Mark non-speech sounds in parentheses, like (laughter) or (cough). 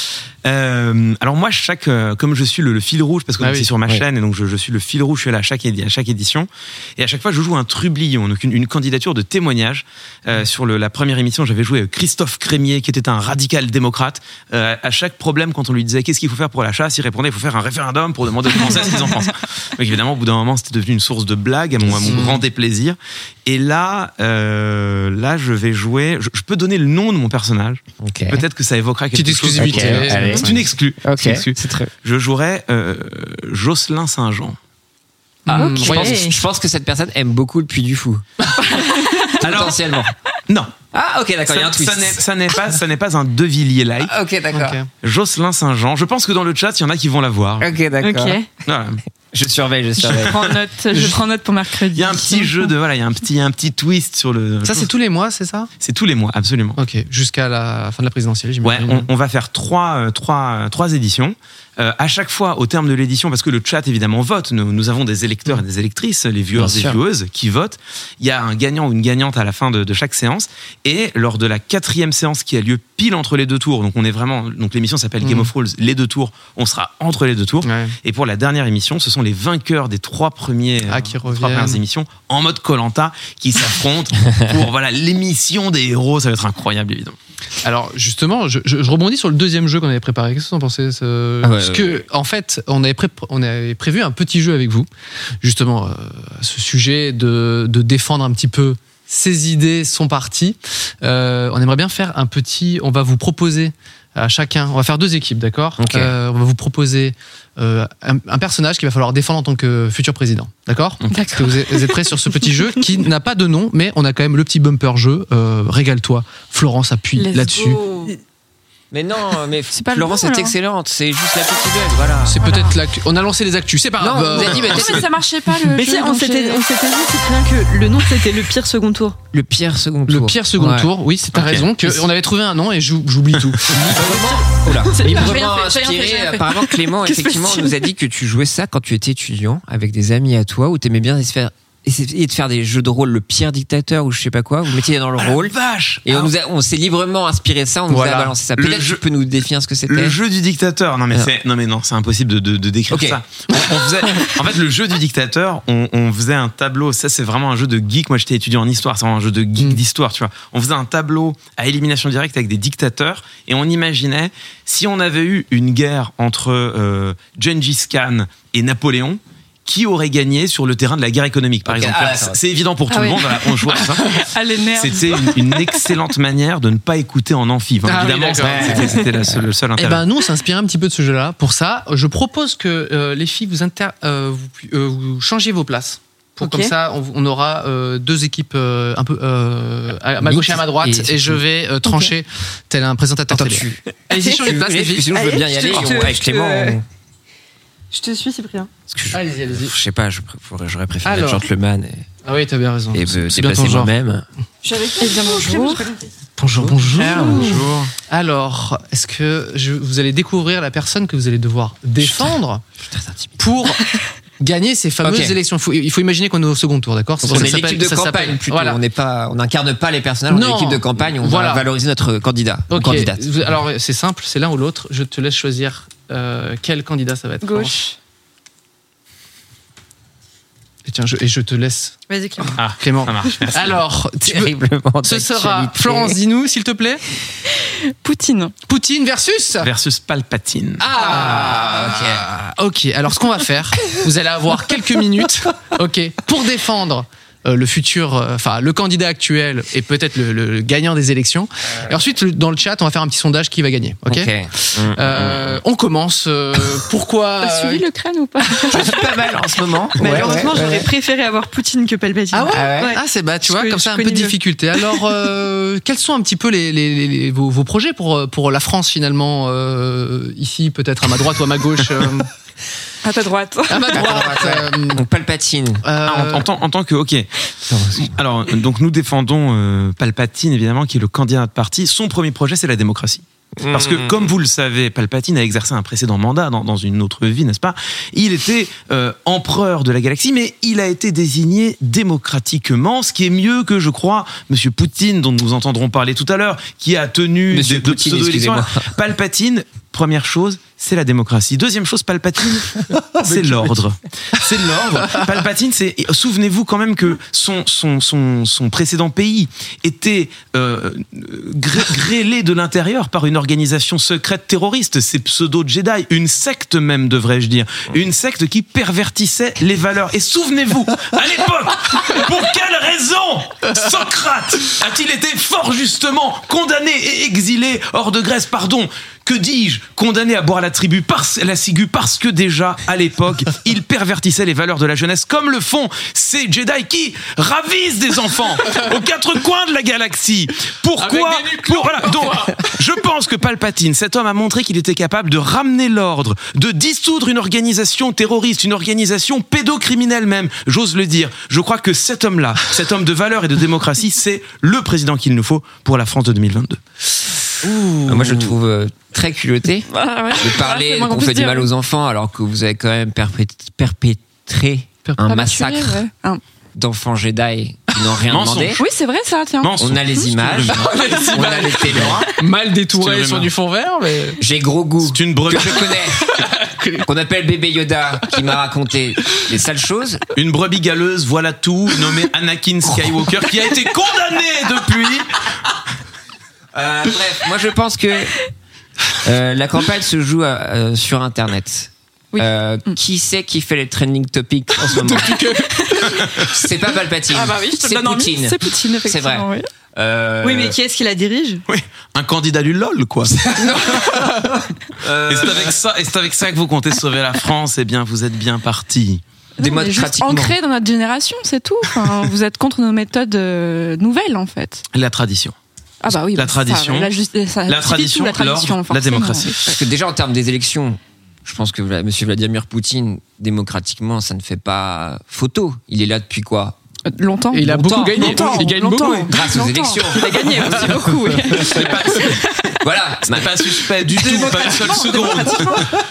Euh, alors moi, chaque, euh, comme je suis le, le fil rouge, parce que Ah donc, oui, c'est sur ma ouais. chaîne, et donc je, je suis le fil rouge, je suis là à chaque, édi- à chaque édition, et à chaque fois, je joue un trublion, donc une, une candidature de témoignage. Euh, sur le- la première émission, j'avais joué Christophe Crémier, qui était un radical démocrate. Euh, à chaque problème, quand on lui disait qu'est-ce qu'il faut faire pour la chasse, il répondait il faut faire un référendum pour demander aux Français ce qu'ils en pensent. Donc évidemment, au bout d'un moment, c'était devenu une source de blague, à mon, Mmh. à mon grand déplaisir. Et là, euh, là, je vais jouer. Je, je peux donner le nom de mon personnage. Ok. Peut-être que ça évoquera quelque Petite chose. exclusivité. Ok, allez. C'est une exclue. Ok. C'est une exclue. C'est très. Je jouerais euh, Jocelyn Saint-Jean. Ah, Ok. je, (laughs) pense, je pense que cette personne aime beaucoup le Puy du Fou. Potentiellement. Non, Ah, ok, d'accord, il y a un ça, ça n'est- twist. ça n'est pas, ça n'est pas un Devilliers like. Ah, Ok, d'accord. Ok. Jocelyn Saint-Jean. Je pense que dans le chat, il y en a qui vont la voir. Ok, d'accord. Ok. Voilà. Je surveille, je surveille. Je prends note, je prends note pour mercredi. Il y a un petit jeu de voilà, il y a un petit, il y a un petit twist sur le. Ça, c'est tous les mois, c'est ça C'est tous les mois, absolument. Ok, jusqu'à la fin de la présidentielle, Ouais, j'imagine. on, on va faire trois, euh, trois, euh, trois éditions. Euh, à chaque fois, au terme de l'édition, parce que le chat évidemment vote, nous, nous avons des électeurs et des électrices, les viewers Bien et sûr. vieweuses qui votent. Il y a un gagnant ou une gagnante à la fin de, de chaque séance. Et lors de la quatrième séance qui a lieu pile entre les deux tours, donc on est vraiment, donc l'émission s'appelle Game of Thrones, les deux tours, on sera entre les deux tours. Mhm. Ouais. Et pour la dernière émission, ce sont les vainqueurs des trois premiers Ah, qui euh, trois reviennent. premières émissions en mode Colanta qui (laughs) s'affrontent pour voilà l'émission des héros. Ça va être incroyable évidemment. Alors justement, je, je- je rebondis sur le deuxième jeu qu'on avait préparé. Qu'est-ce que vous en pensez ce- Ah ouais, Parce ouais, que en fait, on avait, pré- on avait prévu un petit jeu avec vous, justement, euh, à ce sujet de, de défendre un petit peu ses idées, son parti. Euh, on aimerait bien faire un petit. On va vous proposer à chacun. On va faire deux équipes, d'accord Ok. Euh, On va vous proposer euh, un, un personnage qu'il va falloir défendre en tant que futur président, d'accord Est-ce que D'accord. vous êtes vous êtes prêts sur ce petit jeu qui n'a pas de nom, mais on a quand même le petit bumper jeu. Euh, Régale-toi, Florence appuie Let's là-dessus. go. Mais non, mais C'est pas le Florence bon, est alors. excellente, c'est juste la petite duel, voilà. C'est peut-être l'actu. On a lancé les actus, c'est pas Non, grave. vous avez dit, mais Ah, peut-être mais ça marchait pas le bah, (laughs) Mais jeu, si, on donc j'ai- s'était on s'était dit, Cyprien, que le nom c'était le pire second tour. le pire second Le tour. pire second Ouais. tour, oui, c'est ta Ok. raison. Que on avait trouvé un nom et j'ou- j'oublie (laughs) tout. Librement, (laughs) Oula. librement J'ai rien fait, j'ai rien fait, j'ai inspiré. rien fait. Apparemment, Clément, Qu'est-ce que effectivement, c'est nous a dit que tu jouais ça quand tu étais étudiant avec des amis à toi, où t'aimais bien se faire- essayer de faire des jeux de rôle, le pire dictateur ou je sais pas quoi, vous mettiez dans le rôle. Vache Et on, Ah, nous a- on s'est librement inspiré de ça, on nous Voilà. a balancé ça. Le Peut-être que jeu- tu peux nous définir ce que c'était. Le jeu du dictateur. Non mais Ah. c'est non mais non, c'est impossible de, de- de décrire Ok. ça. On, on faisait, en fait, le jeu du dictateur, on, on faisait un tableau. Ça, c'est vraiment un jeu de geek. Moi, j'étais étudiant en histoire. C'est vraiment un jeu de geek d'histoire, tu vois. On faisait un tableau à élimination directe avec des dictateurs et on imaginait si on avait eu une guerre entre euh, Gengis Khan et Napoléon. Qui aurait gagné sur le terrain de la guerre économique, par Ok. exemple Ah, Là, d'accord. C'est évident pour tout Ah le oui. monde. voilà, on joue à ça. (laughs) Allez, merde. C'était une, une excellente manière de ne pas écouter en amphi. Enfin, Ah oui, évidemment, d'accord. c'était- c'était la seule- le seul et intérêt. ben nous, on s'inspire un petit peu de ce jeu-là. Pour ça, je propose que euh, les filles vous, inter euh, vous, pu- euh, vous changiez vos places. Pour Ok. comme ça, on, on aura euh, deux équipes euh, un peu euh, à ma Mix gauche et à ma droite, et- et, je vais euh, trancher tel un présentateur. Attends, télé. tu- Allez-y, changez de place, les filles. Sinon, je veux Allez, bien y je te- aller. je te- on- Avec je te- Clément, on- Je te suis, Cyprien. parce que je- Allez-y, je allez-y. sais pas, je pourrais- j'aurais préféré être Alors. gentleman et, Ah oui, t'as bien raison. et me C'est bien ton dépasser genre. moi-même. Je suis avec toi, évidemment. Bonjour, bonjour. Bonjour. Alors, est-ce que je- vous allez découvrir la personne que vous allez devoir défendre Je suis très intimidé. pour (laughs) gagner ces fameuses Ok. élections Faut- Il faut imaginer qu'on est au second tour, d'accord Donc Ça on est s'appelle- l'équipe de ça campagne s'appelle- plutôt. Voilà. On n'est pas, on n'incarne pas les personnages. On est Non. l'équipe de campagne. On Voilà. va valoriser notre candidat. ou Ok. hein, Candidate. Vous- Alors, c'est simple, c'est l'un ou l'autre. Je te laisse choisir euh, quel candidat ça va être. Gauche. Et, tiens, je, et je te laisse, Vas-y, Clément. Ah, Clément. ça marche. merci. Alors, tu peux- Terriblement. ce sera d'actualité. Florence, dis-nous, s'il te plaît. Poutine. Poutine versus. Versus Palpatine. Ah, ok. Ok, alors ce qu'on va faire, vous allez avoir quelques minutes, ok, pour défendre euh, le futur, euh, enfin le candidat actuel et peut-être le, le- le gagnant des élections. Et ensuite, le- dans le chat, on va faire un petit sondage qui va gagner, ok, Ok. Mm. Euh, On commence. euh, (laughs) pourquoi T'as euh, suivi Bah, le crâne ou pas Je suis pas mal en ce moment. Malheureusement, Ouais, ouais, j'aurais ouais. préféré avoir Poutine que Palpatine. Ah ouais, Ah ouais. Ah, c'est bah tu Je vois connais- comme ça je un peu de connais mieux. (laughs) difficulté. Alors euh, quels sont un petit peu les, les- les- les- vos, vos projets pour euh, pour la France finalement euh, ici peut-être à ma droite ou à ma gauche (laughs) euh, À ta droite. à (laughs) ma Ah, droite. euh, Donc Palpatine. Ah, euh, en, en tant, en tant que, ok. Alors, donc nous défendons euh, Palpatine, évidemment, qui est le candidat de parti. Son premier projet, c'est la démocratie. Parce Mhm. que, comme vous le savez, Palpatine a exercé un précédent mandat dans, dans une autre vie, n'est-ce pas Il était euh, empereur de la galaxie, mais il a été désigné démocratiquement, ce qui est mieux que, je crois, Monsieur Poutine, dont nous entendrons parler tout à l'heure, qui a tenu Monsieur des, de Poutine, pseudo-élections. excusez-moi. Palpatine, première chose, c'est la démocratie. Deuxième chose, Palpatine, (laughs) Ah, c'est (laughs) l'ordre. C'est l'ordre. Palpatine, c'est. et Souvenez-vous quand même que son, son, son, son précédent pays était euh, gré- grêlé de l'intérieur par une organisation secrète terroriste, ces pseudo-Jedi, une secte même, devrais-je dire. Une secte qui pervertissait les valeurs. Et souvenez-vous, à l'époque, pour quelle raison Socrate a-t-il été fort justement condamné et exilé hors de Grèce Pardon, que dis-je Condamné à boire la tribu, parce, la ciguë, parce que déjà, à l'époque, il pervertissait les valeurs de la jeunesse, comme le font ces Jedi qui ravissent des enfants aux quatre coins de la galaxie. Pourquoi Avec des nucléos. Pour- voilà. Donc, je pense que Palpatine, cet homme a montré qu'il était capable de ramener l'ordre, de dissoudre une organisation terroriste, une organisation pédocriminelle même. J'ose le dire. Je crois que cet homme-là, cet homme de valeur et de démocratie, c'est le président qu'il nous faut pour la France de 2022. Euh, Moi, je le trouve euh, très culotté Ah ouais. de Ah, parler c'est moins qu'on qu'on fait puisse du dire. mal aux enfants alors que vous avez quand même perpét- perpétré Perp- un Pas massacre maturé, ouais. Ah. d'enfants Jedi qui n'ont rien Mensonge. demandé. Oui, c'est vrai ça, tiens. Mensonge. On a les images, on a les témoins. mal C'est détouré une sur rumeur. du fond vert, mais J'ai gros goût. C'est une bretonne. que je connais, (laughs) qu'on appelle bébé Yoda, qui m'a raconté les sales choses. Une brebis galeuse, voilà tout, nommée Anakin Oh. Skywalker, qui a été condamné (laughs) depuis. Euh, bref, moi je pense que euh, la campagne se joue à- euh, sur Internet. Oui. Mm. Euh, qui c'est qui fait les trending topics en ce moment (laughs) C'est pas Palpatine, Ah bah oui, je te le c'est donne en mille. Poutine. C'est Poutine, effectivement. oui. Euh, Oui, mais qui est-ce qui la dirige Oui, un candidat du LOL, (laughs) quoi. Et c'est avec ça, et c'est avec ça que vous comptez sauver la France. Eh bien, vous êtes bien parti. Non, mais juste démocratiquement. ancré dans notre génération, c'est tout. (laughs) Enfin, vous êtes contre nos méthodes euh, nouvelles, en fait. La tradition, Ah bah oui. La bah, ça, tradition. la, justi- ça justifie tradition, tout, la tradition, l'ordre, la forcément. démocratie. Parce que déjà en termes des élections, je pense que Vla- Monsieur Vladimir Poutine, démocratiquement, ça ne fait pas photo. Il est là depuis quoi Euh, Longtemps. il a Longtemps, beaucoup gagné. longtemps, il gagne longtemps. beaucoup. Grâce aux Longtemps. élections. Il a gagné aussi (laughs) beaucoup. oui. (laughs) Voilà. n'est pas suspect (laughs) du tout, pas une seule seconde.